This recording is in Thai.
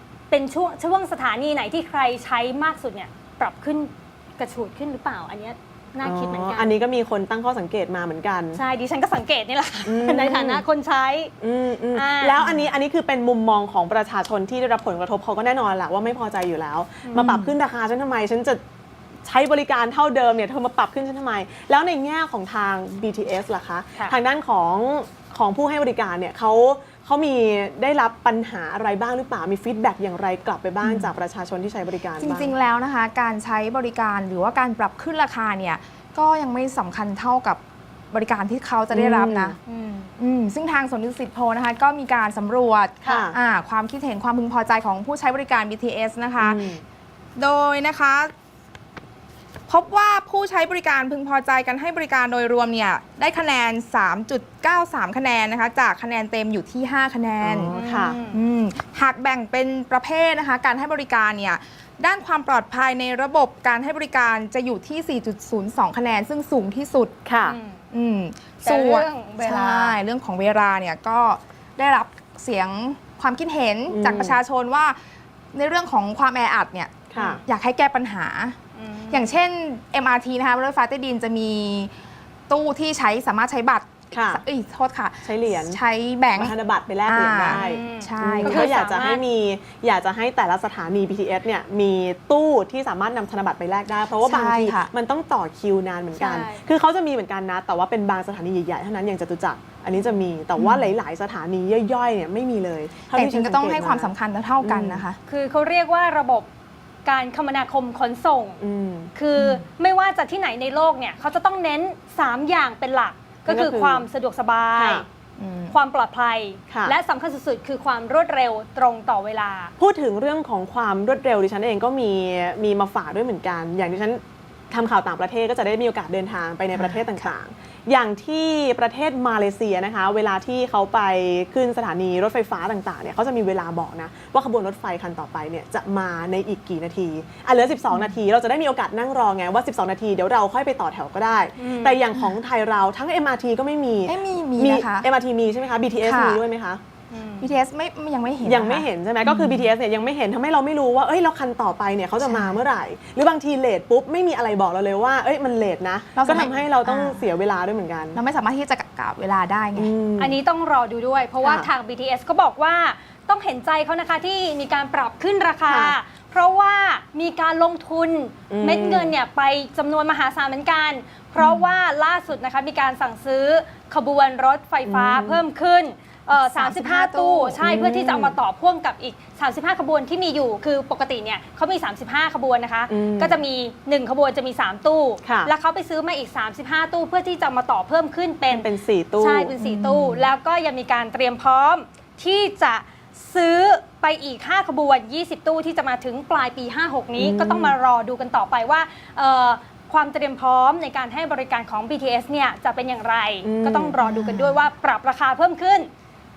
เป็นช่วงช่วงสถานีไหนที่ใครใช้มากสุดเนี่ยปรับขึ้นกระฉูดขึ้นหรือเปล่า อันเนี้ยน่าคิดเหมือนกัอันนี้ก็มีคนตั้งข้อสังเกตมาเหมือนกัน ใช่ ดิฉันก็สังเกตนี่แหละอืมในฐานะคนใช้อืมอืมอ่าแล้วอันนี้อันนี้คือเป็นมุมมองของประชาชนที่ได้รับผลกระทบเขาก็แน่นอนแหละว่าไม่พอใจอยู่แล้ว มาปรับขึ้นราคาฉันทำไม ฉันจะใช้บริการเท่าเดิมเนี่ยเธอมาปรับขึ้นฉันทำไม แล้วในแง่ของทาง BTS ล่ะคะค่ะทางด้านของ ของผู้ให้บริการเนี่ยเขาเขามีได้รับปัญหาอะไรบ้างหรือเปล่ามีฟีดแบ็กอย่างไรกลับไปบ้างจากประชาชนที่ใช้บริการจบ้างริง ๆ แล้วนะคะ การใช้บริการหรือว่าการปรับขึ้นราคาเนี่ยก็ยังไม่สำคัญเท่ากับบริการที่เขาจะได้รับนะอืมออืมซึ่งทางสวนดุสิตโพลนะคะก็มีการสำรวจค่ะอ่าความคิดเห็นความพึงพอใจของผู้ใช้บริการ BTS นะคะอืมโดยนะคะ พบว่าผู้ใช้บริการพึงพอใจกันให้บริการโดยรวมเนี่ยได้คะแนน 3.93 คะแนนนะคะ จากคะแนนเต็มอยู่ที่ 5 คะแนนอ๋อค่ะ อืมหากแบ่งเป็นประเภทนะคะ การให้บริการเนี่ยด้านความปลอดภัยในระบบการให้บริการจะอยู่ที่ 4.02 คะแนน ซึ่งสูงที่สุด ค่ะ อืมแต่ส่วนเรื่องเวลา ใช่เรื่องของเวลาเนี่ยก็ได้รับเสียงความคิดเห็นอืมจากประชาชนว่าในเรื่องของความแออัดเนี่ยค่ะ อยากให้แก้ปัญหา อืมอย่างเช่น MRT นะคะรถไฟฟ้าใต้ดินจะมีตู้ที่ใช้สามารถใช้บัตรค่ะเอ้ยโทษค่ะ ใช้เหรียญใช้แบงค์ธนบัตรไปแลกเหรียญได้อ่าใช่อืมก็ก็คืออยากจะสามารถให้มีอยากจะให้แต่ละสถานี BTS เนี่ยมีตู้ที่สามารถนำธนบัตรไปแลกได้ เพราะว่าบางใช่ทีค่ะมันต้องต่อคิวนานเหมือนกันใช่คือเขาจะมีเหมือนกันนะ แต่ว่าเป็นบางสถานีใหญ่ๆเท่านั้นอย่างจตุจักรอันนี้จะมีแต่ว่าหลาย ๆ สถานีย่อยๆเนี่ยไม่มีเลยเท่าแต่จที่ริงๆก็ต้องฉันให้สัเตความสำคัญเท่าๆกันนะคะ คือเขาเรียกว่าระบบ การคมนาคมขนส่ง อืม คือไม่ว่าจะที่ไหนในโลกเนี่ยเขาจะต้องเน้น 3 อย่างเป็นหลัก ก็คือนั่นก็คือความสะดวกสบาย ค่ะความปลอดภัย ค่ะ และสำคัญสุดๆ คือความรวดเร็วตรงต่อเวลา พูดถึงเรื่องของความรวดเร็วดิฉันเองก็มีมีมาฝากด้วยเหมือนกัน อย่างดิฉัน ทำข่าวต่างประเทศก็จะได้มีโอกาสเดินทางไปในประเทศต่างๆ อย่างที่ประเทศมาเลเซียนะคะ เวลาที่เขาไปขึ้นสถานีรถไฟฟ้าต่างๆเนี่ยเขาจะมีเวลาบอกนะ ว่าขบวนรถไฟคันต่อไปเนี่ยจะมาในอีกกี่นาทีอะเหลือ 12 นาที เราจะได้มีโอกาสนั่งรอไงว่า 12 นาทีเดี๋ยวเราค่อยไปต่อแถวก็ได้ แต่อย่างของไทยเราทั้ง MRT ก็ไม่มีเอ้ยมีมีนะคะ MRT มีใช่ไหมคะ BTS ค่ะมีด้วยไหมคะ BTS ไม่ยังไม่เห็นยังไม่นะคะเห็นใช่ไหมก็คือ BTS เนี่ยยังไม่เห็นทำให้เราไม่รู้ว่าเอ้ยเราคันต่อไปเนี่ยเขาจะมาเมื่อไหร่ หรือบางทีเลทปุ๊บไม่มีอะไรบอกเราเลยว่าเอ้ยมันเลทนะเราก็สามารถทำให้เราต้องอ่าเสียเวลาด้วยเหมือนกัน เราไม่สามารถที่จะกะเวลาได้ไงมอันนี้ต้องรอดูด้วย เพราะว่าค่ะทาง BTS ก็บอกว่าต้องเห็นใจเขานะคะที่มีการปรับขึ้นราคาค่ะเพราะว่ามีการลงทุนอืมเม็ดเงินเนี่ยไปจำนวนมหาศาลเหมือนกัน เพราะว่าล่าสุดนะคะมีการสั่งซื้อขบวนรถไฟฟ้าอืมเพิ่มขึ้น เอ่อ35 35ตู้ใช่อืมเพื่อที่จะเอามาต่อพ่วงกับอีก 35 ขบวนที่มีอยู่คือปกติเนี่ยเขามี 35 ขบวนนะคะ อืมก็จะมี 1 ขบวนจะมี 3 ตู้ ค่ะ แล้วเขาไปซื้อมาอีก 35 ตู้เพื่อที่จะมาต่อเพิ่มขึ้นเป็น เป็นสี่ตู้ ใช่เป็นสีตู้ แล้วก็ยังมีการเตรียมพร้อมที่จะซื้อไปอีก 5 ขบวน 20 ตู้ที่จะมาถึงปลายปี 56 นี้อืมก็ต้องมารอดูกันต่อไปว่าเอ่อความเตรียมพร้อมในการให้บริการของ BTS เนี่ยจะเป็นอย่างไรก็ต้องรอดูกันด้วยว่าปรับราคาเพิ่มขึ้น